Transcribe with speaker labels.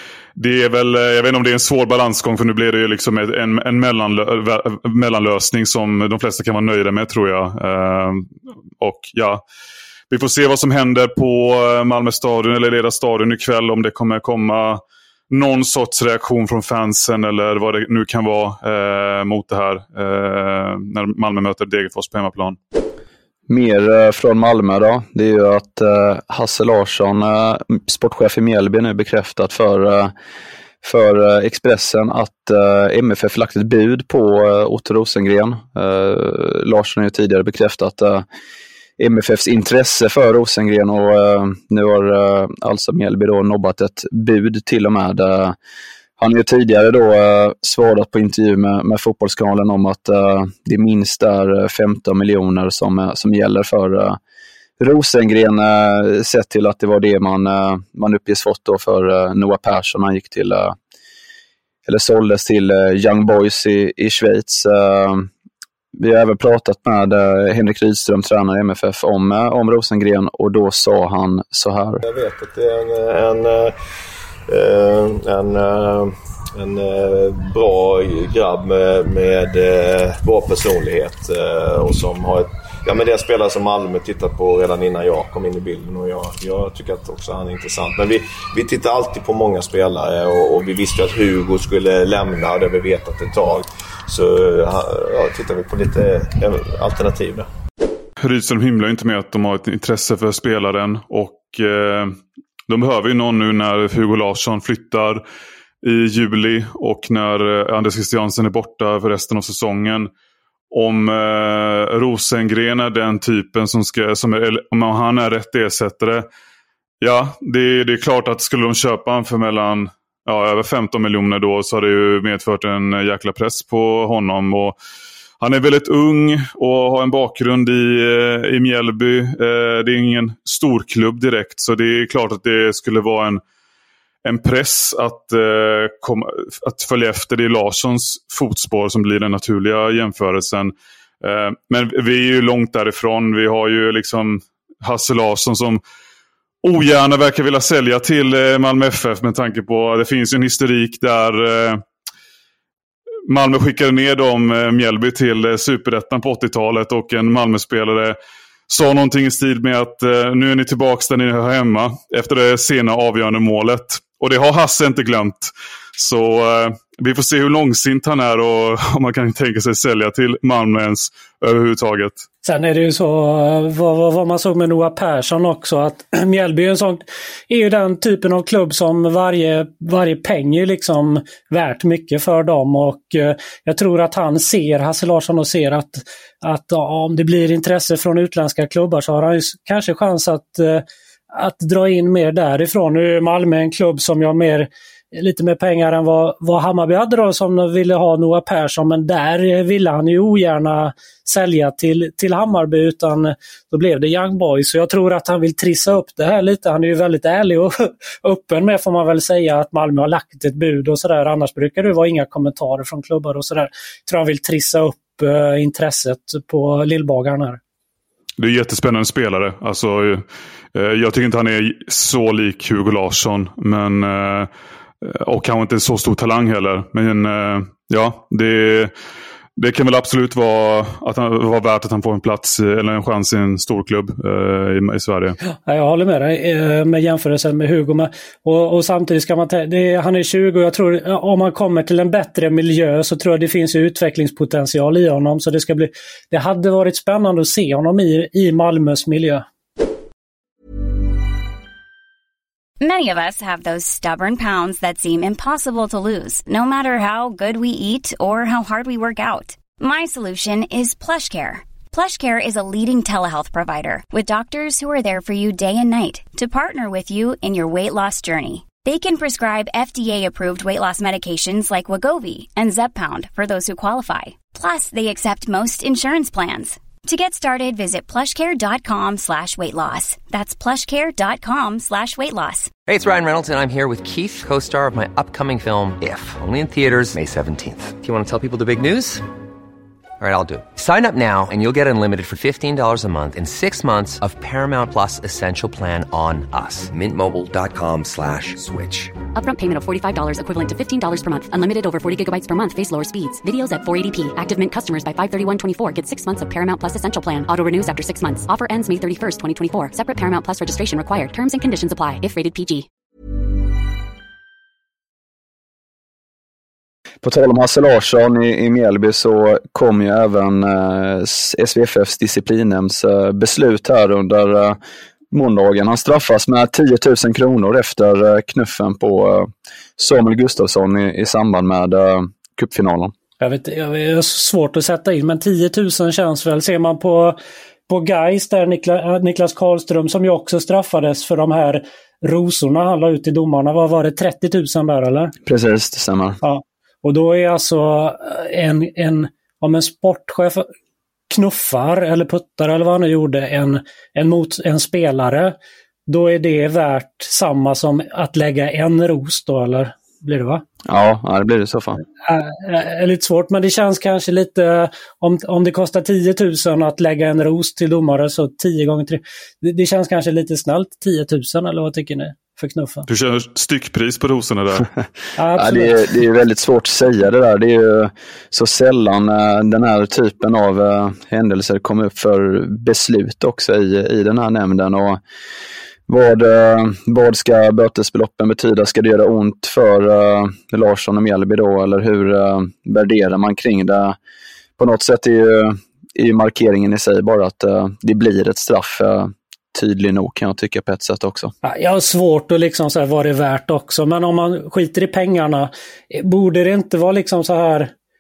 Speaker 1: det är väl, eh, jag vet inte om det är en svår balansgång för nu blir det ju liksom en, en mellanlö, mellanlösning som de flesta kan vara nöjda med tror jag. Eh, och ja, vi får se vad som händer på Malmö stadion eller Leda stadion ikväll. Om det kommer komma någon sorts reaktion från fansen eller vad det nu kan vara eh, mot det här. Eh, när Malmö möter Degerfors på hemmaplan.
Speaker 2: Mer eh, från Malmö då. Det är ju att eh, Hasse Larsson, eh, sportchef i Mjällby, nu bekräftat för eh, för eh, Expressen att MFF lagt ett bud på Otto Rosengren. Larsson har ju tidigare bekräftat MFFs intresse för Rosengren och uh, nu har uh, alltså Mjällby då nobbat ett bud till och med. Uh, han har ju tidigare då uh, svarat på intervju med, med Fotbollskanalen om att uh, det minst är 15 miljoner som, som gäller för uh, Rosengren sett till att det var det man, man uppges fått då för Noah Persson. Han gick till, eller såldes till Young Boys i, i Schweiz. Vi har även pratat med eh, Henrik Rydström, tränare i MFF, om, eh, om Rosengren och då sa han så här.
Speaker 3: Jag vet att det är en, eh, en, en, en, en bra grabb med, med bra personlighet och som har ett Ja men det är en spelare som Malmö tittat på redan innan jag kom in i bilden och jag, jag tycker att också han är intressant. Men vi, vi tittar alltid på många spelare och, och vi visste att Hugo skulle lämna, det har vi vetat ett tag. Så eh, ja, tittar vi på lite alternativ där.
Speaker 1: Rydström himlar inte med att de har ett intresse för spelaren och eh, de behöver ju någon nu när Hugo Larsson flyttar i juli och när eh, Anders Christiansen är borta för resten av säsongen. Om eh, Rosengren är den typen som ska, som är, om han är rätt ersättare. Ja, det, det är klart att skulle de köpa honom för mellan ja, över 15 miljoner då så har det ju medfört en jäkla press på honom. Och han är väldigt ung och har en bakgrund i, eh, i Mjällby. Eh, det är ingen storklubb direkt så det är klart att det skulle vara en, en press att, eh, komma, att följa efter. Det är Larssons fotspår som blir den naturliga jämförelsen. Eh, men vi är ju långt därifrån. Vi har ju liksom Hasse Larsson som ogärna verkar vilja sälja till eh, Malmö FF med tanke på att det finns en historik där eh, Malmö skickade ner dem, eh, Mjällby, till eh, Superettan på 80-talet och en Malmöspelare sa någonting i stil med att eh, nu är ni tillbaka där ni hör hemma efter det sena avgörande målet. Och det har Hasse inte glömt. Så eh, vi får se hur långsint han är och om man kan tänka sig sälja till Malmö ens överhuvudtaget.
Speaker 4: Sen är det ju så, vad, vad man såg med Noah Persson också, att Mjällby är, en sån, är ju den typen av klubb som varje, varje peng är liksom värt mycket för dem. Och eh, jag tror att han ser, Hasse Larsson, och ser att, att ja, om det blir intresse från utländska klubbar så har han ju kanske chans att, eh, att dra in mer därifrån. Nu är Malmö en klubb som jag mer lite mer pengar än vad, vad Hammarby hade då som ville ha Noah Persson men där ville han ju ogärna sälja till, till Hammarby utan då blev det Young Boys. Så jag tror att han vill trissa upp det här lite. Han är ju väldigt ärlig och öppen med får man väl säga att Malmö har lagt ett bud och sådär. Annars brukar det vara inga kommentarer från klubbar och sådär. Jag tror han vill trissa upp eh, intresset på lillbagaren här.
Speaker 1: Det är jättespännande spelare. Alltså, eh, jag tycker inte han är så lik Hugo Larsson. Men eh, Eh, och kanske inte så stor talang heller. Men eh, ja, det, det kan väl absolut vara, att han, vara värt att han får en plats eh, eller en chans i en storklubb eh, i, i, Sverige.
Speaker 4: Ja, jag håller med dig med jämförelsen med Hugo. Men, och, och, samtidigt ska man det, han är 20 och jag tror om han kommer till en bättre miljö så tror jag det finns utvecklingspotential i honom. Så det, ska bli, det hade varit spännande att se honom i, i Malmös miljö.
Speaker 5: Many of us have those stubborn pounds that seem impossible to lose, no matter how good we eat or how hard we work out. My solution is PlushCare. PlushCare is a leading telehealth provider with doctors who are there for you day and night to partner with you in your weight loss journey. They can prescribe FDA-approved weight loss medications like Wagovi and Zepbound for those who qualify. Plus, they accept most insurance plans. To get started, visit plushcare.com slash weight loss. That's plushcare.com slash weight loss.
Speaker 6: Hey, it's Ryan Reynolds, and I'm here with Keith, co-star of my upcoming film, If, only in theaters May 17th. Do you want to tell people the big news? All right, I'll do. Sign up now and you'll get unlimited for $15 a month in six months of Paramount Plus Essential Plan on us. Mintmobile.com slash switch.
Speaker 7: Upfront payment of $45 equivalent to $15 per month. Unlimited over 40 gigabytes per month. Face lower speeds. Videos at 480p. Active Mint customers by 531.24 get six months of Paramount Plus Essential Plan. Auto renews after six months. Offer ends May 31st, 2024. Separate Paramount Plus registration required. Terms and conditions apply if rated PG.
Speaker 2: På tal om Hasse Larsson i, i Mjällby så kom ju även eh, SVFFs disciplinnämnds eh, beslut här under eh, måndagen. Han straffas med 10 000 kronor efter eh, knuffen på eh, Samuel Gustafsson i, i samband med eh, cupfinalen.
Speaker 4: Jag vet, jag är svårt att sätta in, men 10 000 känns väl. Ser man på, på Gais där Nikla, eh, Niklas Karlström som ju också straffades för de här rosorna han la ut till domarna. Vad var det, 30 000 där eller?
Speaker 2: Precis, det stämmer.
Speaker 4: Ja. Och då är alltså en, en, om en sportchef knuffar eller puttar eller vad han nu gjorde en, en, mot, en spelare, då är det värt samma som att lägga en ros då, eller? Blir det va?
Speaker 2: Ja, det blir det i så fall.
Speaker 4: Är lite svårt, men det känns kanske lite... Om, om det kostar 10 000 att lägga en ros till domare så 10 gånger 3. Det, det känns kanske lite snällt, 10 000, eller vad tycker ni? För knuffen.
Speaker 1: Du kör styckpris på rosorna där.
Speaker 2: ja, det, är, det är väldigt svårt att säga det där. Det är ju så sällan äh, den här typen av äh, händelser kommer upp för beslut också i, i den här nämnden. Och vad, äh, vad ska bötesbeloppen betyda? Ska det göra ont för Larsson och Mjällby då? Eller hur värderar man kring det? På något sätt är ju, är ju markeringen i sig bara att det blir ett straff tydlig nog kan jag tycka på ett sätt också.
Speaker 4: Jag har svårt att liksom säga vad det är värt också, men om man skiter i pengarna, borde det inte vara liksom så här